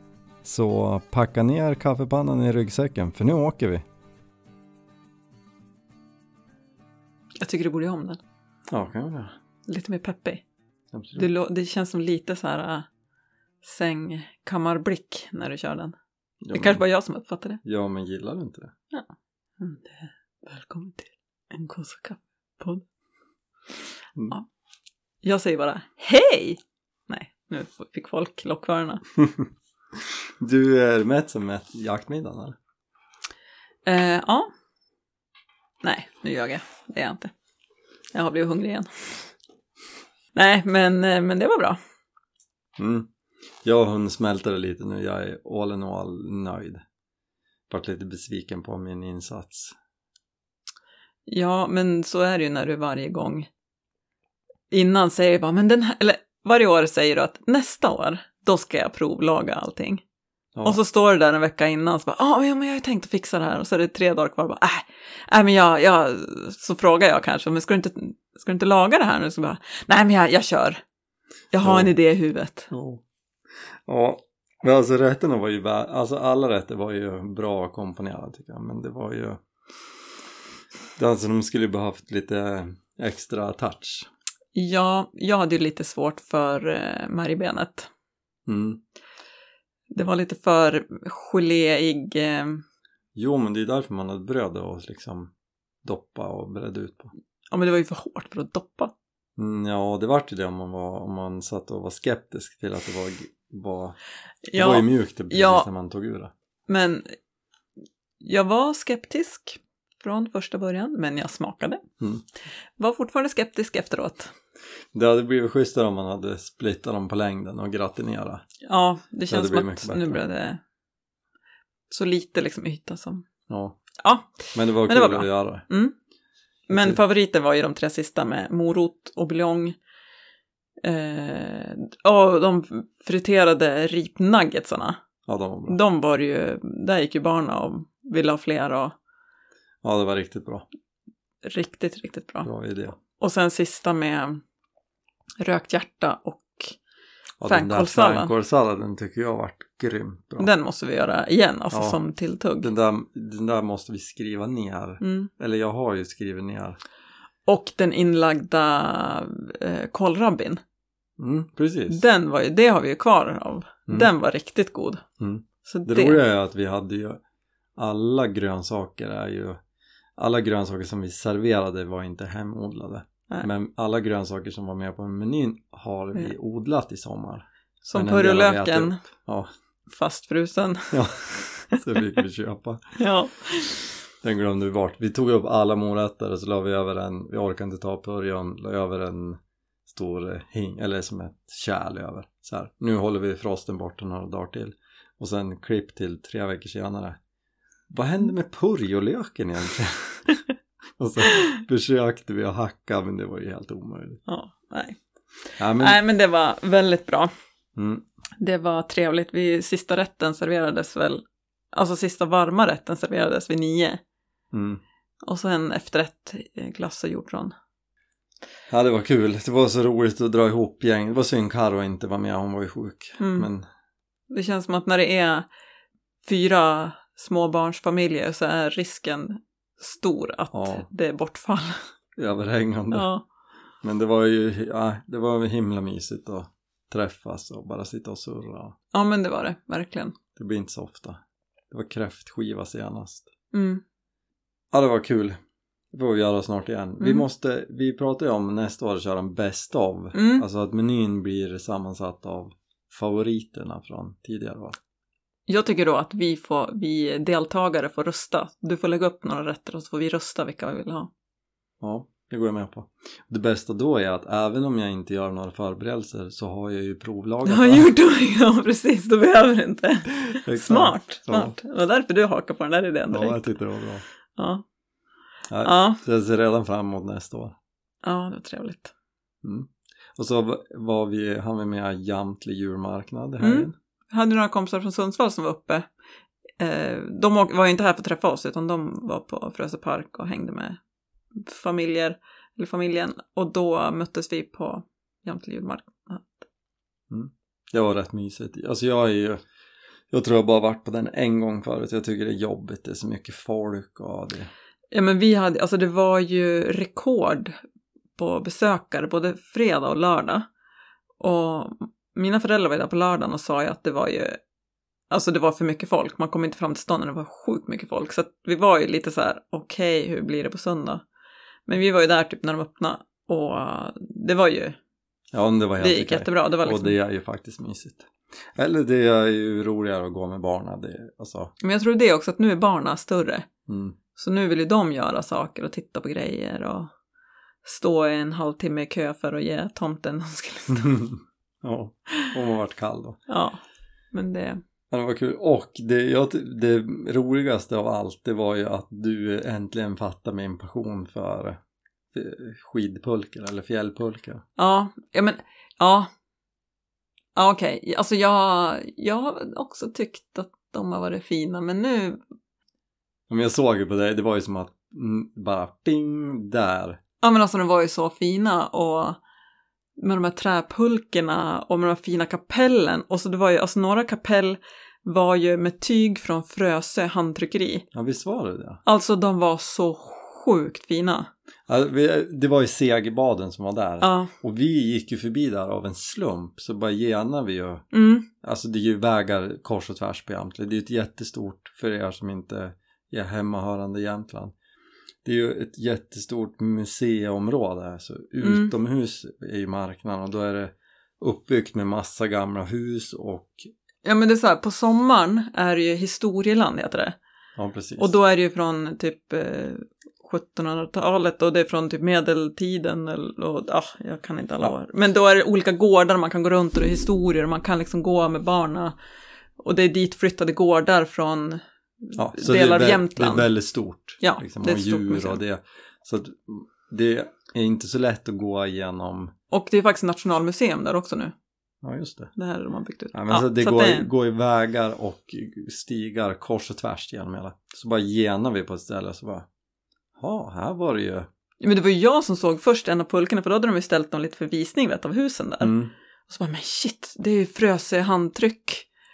Så packa ner kaffepannan i ryggsäcken för nu åker vi. Jag tycker du borde göra om den. Ja, kan vi göra. Lite mer peppig. Mm. Absolut. Det, lå- det känns som lite så här äh, sängkammarblick när du kör den. ja, Det kanske bara jag som uppfattar det. Ja, men gillar du inte det? Mm, det är- Välkommen till en kossakapp-podd. Mm. Ja. Jag säger bara hej! Nej, nu fick folk lockörerna. Du är mätt som mätt jaktmiddagen eller? Eh, ja. Nej, nu ljög jag. Det är jag inte. Jag har blivit hungrig igen. Nej, men, eh, men det var bra. Mm. Jag och hon smälter det lite nu, jag är all in all nöjd. Vart lite besviken på min insats. Ja, men så är det ju när du varje gång innan säger du bara, men den här, eller varje år säger du att nästa år, då ska jag provlaga allting. Ja. Och så står du där en vecka innan och så bara, ah, ja, men jag har ju tänkt att fixa det här. Och så är det tre dagar kvar och bara, äh, äh, men jag, jag, så frågar jag kanske, men ska du inte, ska du inte laga det här nu? Så bara, nej, men jag, jag kör. Jag har Ja. en idé i huvudet. Ja. Ja, men alltså rätterna var ju, vä- alltså alla rätter var ju bra komponerade tycker jag, men det var ju, alltså de skulle ju behövt lite extra touch. Ja, jag hade ju lite svårt för eh, märgbenet. Mm. Det var lite för geléig. Eh, Jo, men det är därför man har ett bröd att liksom doppa och bredda ut på. ja, men det var ju för hårt för att doppa. Mm, ja, det vart ju det om man, var, om man satt och var skeptisk till att det var, var det var ju Ja, mjukt precis Ja. när man tog ur det. men jag var skeptisk från första början, men jag smakade. Mm. Var fortfarande skeptisk efteråt. Det hade blivit schysstare om man hade splittat dem på längden och gratinerat. Ja, det känns blir som mycket att bättre. nu blev det så lite liksom yta som... Ja. Ja. Men det var Men kul det var bra. att göra det. Mm. Men Okej. favoriten var ju de tre sista med morot och buljong. Eh, och de friterade ripnuggetsarna. Ja, de var bra. De var det ju, där gick ju barnen och ville ha fler och Ja, det var riktigt bra. riktigt, riktigt bra. Bra idé. Och sen sista med rökt hjärta och Ja, den där Fänkålssallad. Fänkålssalladen tycker jag varit grymt bra. Den... den måste vi göra igen, alltså Ja. som tilltugg. där, den där måste vi skriva ner. Mm. Eller jag har ju skrivit ner. Och den inlagda eh, kålrabbin. Mm, precis. Den var ju, det har vi ju kvar av. Mm. Den var riktigt god. Mm. Så det, Det roliga är att vi hade ju alla grönsaker är ju alla grönsaker som vi serverade var inte hemodlade. Nej. Men alla grönsaker som var med på menyn har vi Mm. odlat i sommar. som men en del har vi purjolöken, ätit Ja, fastfrusen. ja. så fick vi köpa. ja. Den glömde vi bort. Vi tog upp alla morötter och så la vi över en, vi orkade inte ta purjon, la över en stor eh, hing, eller som ett kärl över. Så här. Nu håller vi frosten borta några dagar till. Och sen klipp till tre veckor senare. Vad hände med purjolöken egentligen? och så försökte vi att hacka men det var ju helt omöjligt. ja nej. Ja, men, nej, men det var väldigt bra. mm, Det var trevligt. Vi, sista rätten serverades väl, alltså sista varma rätten serverades vid nio. mm. Och sen efterrätt, eh, glass och hjortron. ja, det var kul. Det var så roligt att dra ihop gäng. Det var synd Karo inte var med, hon var ju sjuk. Mm. Men Det känns som att när det är fyra småbarnsfamiljer så är risken stor att Ja. det är bortfall. överhängande. Ja. Men det var ju ja, det var himla mysigt att träffas och bara sitta och surra. ja, men det var det, verkligen. Det blir inte så ofta. Det var kräftskiva senast. Mm. Ja, det var kul. Det får vi göra snart igen. Vi Mm. måste, vi pratar ju om nästa år att köra en best of. Mm. Alltså att menyn blir sammansatt av favoriterna från tidigare va? Jag tycker då att vi, får, vi deltagare får rösta. Du får lägga upp några rätter och så får vi rösta vilka vi vill ha. Ja, det går jag med på. Det bästa då är att även om jag inte gör några förberedelser så har jag ju Jag provlagat. har allt. gjort Ja, precis. Då behöver du inte. Exakt. Smart, Ja. smart. Det var därför du hakar på den där idén Liksom. Ja, jag direkt. tyckte det var bra. Ja, Ja, ja, Så jag ser redan fram emot nästa år. ja det var trevligt. Mm. Och så v- var vi, han var med Jamtli djurmarknad i Mm. helgen. Jag hade några kompisar från Sundsvall som var uppe. eh, de åk- var ju inte här för att träffa oss utan de var på Frösö Park och hängde med familjer, eller familjen. Och då möttes vi på Jamtli julmarknad. Det var rätt mysigt. Alltså jag är ju, jag tror jag bara varit på den en gång förut. Jag tycker det är jobbigt, det är så mycket folk och det. Ja men vi hade, alltså det var ju rekord på besökare både fredag och lördag. Och mina föräldrar var där på lördagen och sa ju att det var ju, alltså det var för mycket folk, man kom inte fram till stan när det var sjukt mycket folk. Så att vi var ju lite så här, okej hur blir det på söndag? Men vi var ju där typ när de öppnade och det var ju, Ja, men det var helt det gick okej. jättebra. Det var Och liksom, det är ju faktiskt mysigt. Eller det är ju roligare att gå med barnen. Det, alltså, men jag tror det också att nu är barnen större. mm, Så nu vill ju de göra saker och titta på grejer och stå en halvtimme i kö för att ge tomten de skulle Mm. stå. ja, om man varit kall då. Ja, men det... Men det var kul. Och det, jag, ty- det roligaste av allt, det var ju att du äntligen fattade min passion för eh, skidpulka eller fjällpulka. Ja, ja men... Ja. Ja, okej. Alltså jag, jag har också tyckt att de har varit fina, men nu... Men jag såg ju på dig, det var ju som att mm, bara ping, där. Ja, men alltså de var ju så fina och med de här träpulkerna och med de här fina kapellen. Och så det var ju, alltså några kapell var ju med tyg från Frösö handtryckeri. Ja, visst var det det? Alltså de var så sjukt fina. Ja, vi- Det var ju Segerbaden som var där. Ja, Och vi gick ju förbi där av en slump, så bara genar vi ju mm, Alltså det är ju vägar kors och tvärs på Jämtland. Det är ju ett jättestort, för er som inte är hemmahörande i Jämtland. Det är ju ett jättestort museiområde. här, Så Mm. utomhus är ju marknaden och då är det uppbyggt med massa gamla hus och ja men det är så här, på sommaren är det ju historieland heter det. ja precis. Och då är det ju från typ eh, 1700-talet och det är från typ medeltiden eller- och ja, jag kan inte alla Ja. år. Men då är det olika gårdar man kan gå runt och det är historier och man kan liksom gå med barna. Och det är dit flyttade gårdar från, ja, delar av det är, vä- Jämtland. Det är väldigt stort. Ja, liksom, det är och ett stort djur museum. och det. Så att det är inte så lätt att gå igenom. och det är faktiskt nationalmuseum där också nu. Ja just det. Det här de har byggt ut. Ja, men så det går, går i vägar och stigar kors och tvärs genom hela. Så bara genar vi på ett ställe och så bara, ja här var det ju. men det var ju jag som såg först en av pulkorna för då hade de ju ställt dem lite för visning vet, av husen där. Mm. Och så bara, men shit, det är ju Frösö handtryck.